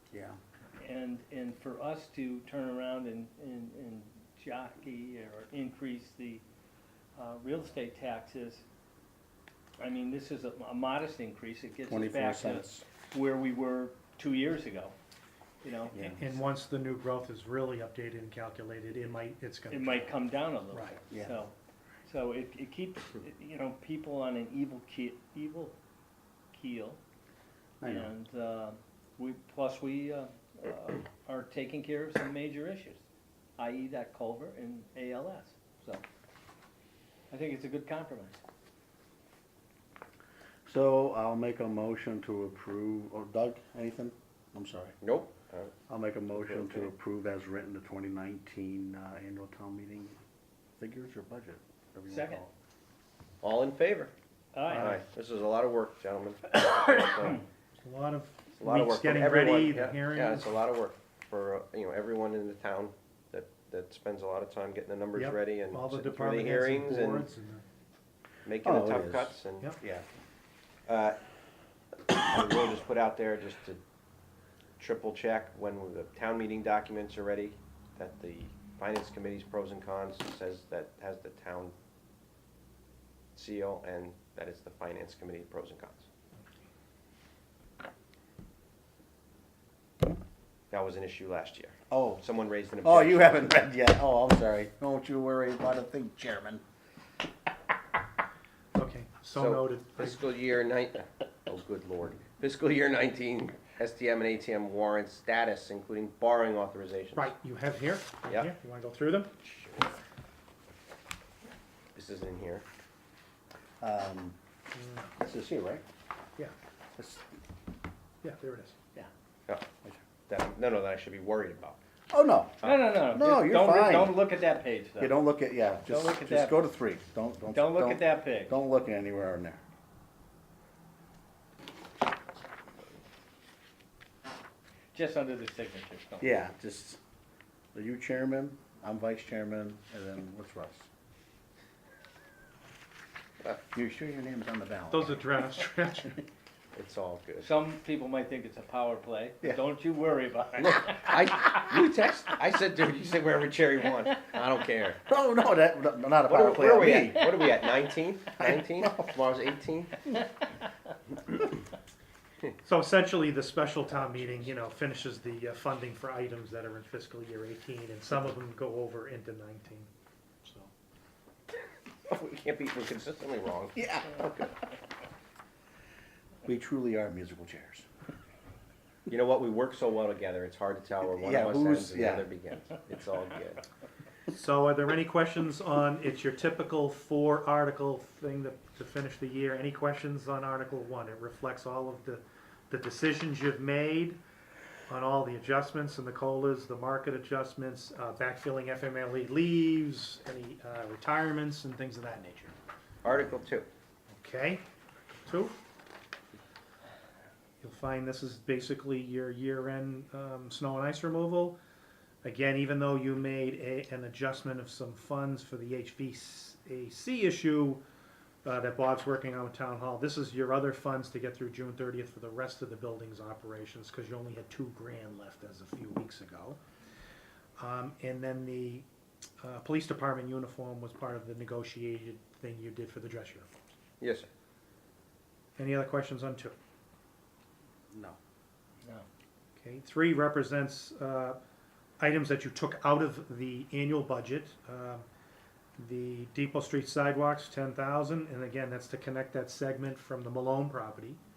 yeah. And, and for us to turn around and, and, and jockey or increase the, uh, real estate taxes, I mean, this is a a modest increase, it gets us Twenty-four back to cents. where we were two years ago, you know? Yeah. And once the new growth is really updated and calculated, it might, it's gonna. it might come down a little Right, bit, yeah. so. So it, it keeps, it- you know, people on an evil keel, evil keel. I know. And, uh, we, plus we, uh, uh, are taking care of some major issues, i.e. that culvert and ALS, so. I think it's a good compromise. So I'll make a motion to approve, or Doug, anything? I'm sorry. Nope. Uh, I'll make a motion to Okay. approve as written the twenty nineteen, uh, annual town meeting figures or budget. whatever you wanna Second. call it. All in favor? All right, This is a lot of work, gentlemen. It's It's A lot of a lot of weeks work from getting everyone. ready, Yeah, the Yeah, hearings. it's a lot of work for, uh, you know, everyone in the town that, that spends a lot of time getting the numbers Yep, ready and all the sitting through the department heads and hearings and boards and the- making the Oh, it tough is. cuts and. Yep. Yeah. Uh, I will just put out there just to triple check when the town meeting documents are ready, that the finance committee's pros and cons says that has the town seal and that it's the finance committee pros and cons. That was an issue last year. Oh, Someone raised an oh, objection. you haven't read yet. Oh, I'm sorry. Don't you worry about a thing, Chairman. okay, so noted. Fiscal year nine, oh, good lord. Fiscal year nineteen, STM and ATM warrant status, including borrowing authorizations. Right, you have here, right Yeah. here, you wanna go through them? This isn't in here. Um, Mm. this is here, right? Yeah, This- yeah, there it is. Yeah. Oh, that, no, no, that I should be worried about. Oh, no. no, no, no. No, just you're don't re- fine. Don't look at that page, You though. don't look at, yeah, just, look at just that. go to three. Don't, don't. Don't look at that page. Don't look anywhere in there. Just under the signature, do Yeah, just, are you chairman? I'm vice chairman, and then what's Russ? You sure your name's on the ballot? Those are draft, draft. It's all good. Some people might think it's a power play, but Yeah. don't you worry about it. Look, I, you text, I said, dude, you say wherever Cherry won. I don't care. No, Oh, no, that, no, not a What are, power play where are on we me. at? What are we at, nineteen? Nineteen? Tomorrow's eighteen? So essentially, the special town meeting, you know, finishes the uh, funding for items that are in fiscal year eighteen, and some of them go over into nineteen, so. We can't be, we're consistently wrong. Yeah. We truly are musical chairs. You know what? We work so well together, it's hard to tell where one Yeah, of us who's- ends and yeah. the other begins. It's all good. So are there any questions on, it's your typical four article thing to, to finish the year, any questions on Article One? It reflects all of the, the decisions you've made on all the adjustments and the COLAs, the market adjustments, uh, backfilling FMLE E leaves, any, uh, retirements and things of that nature. Article two. Okay, two. You'll find this is basically your year-end um, snow and ice removal. Again, even though you made a, an adjustment of some funds for the HVAC issue uh, that Bob's working on with Town Hall, this is your other funds to get through June thirtieth for the rest of the building's operations, because you only had two grand left as a few weeks ago. Um, And then the uh, police department uniform was part of the negotiated thing you did for the dress uniform. Yes, sir. Any other questions on two? No. No. Okay, three represents uh, items that you took out of the annual budget. Um, The Depot Street sidewalks, ten thousand, and again, that's to connect that segment from the Malone property,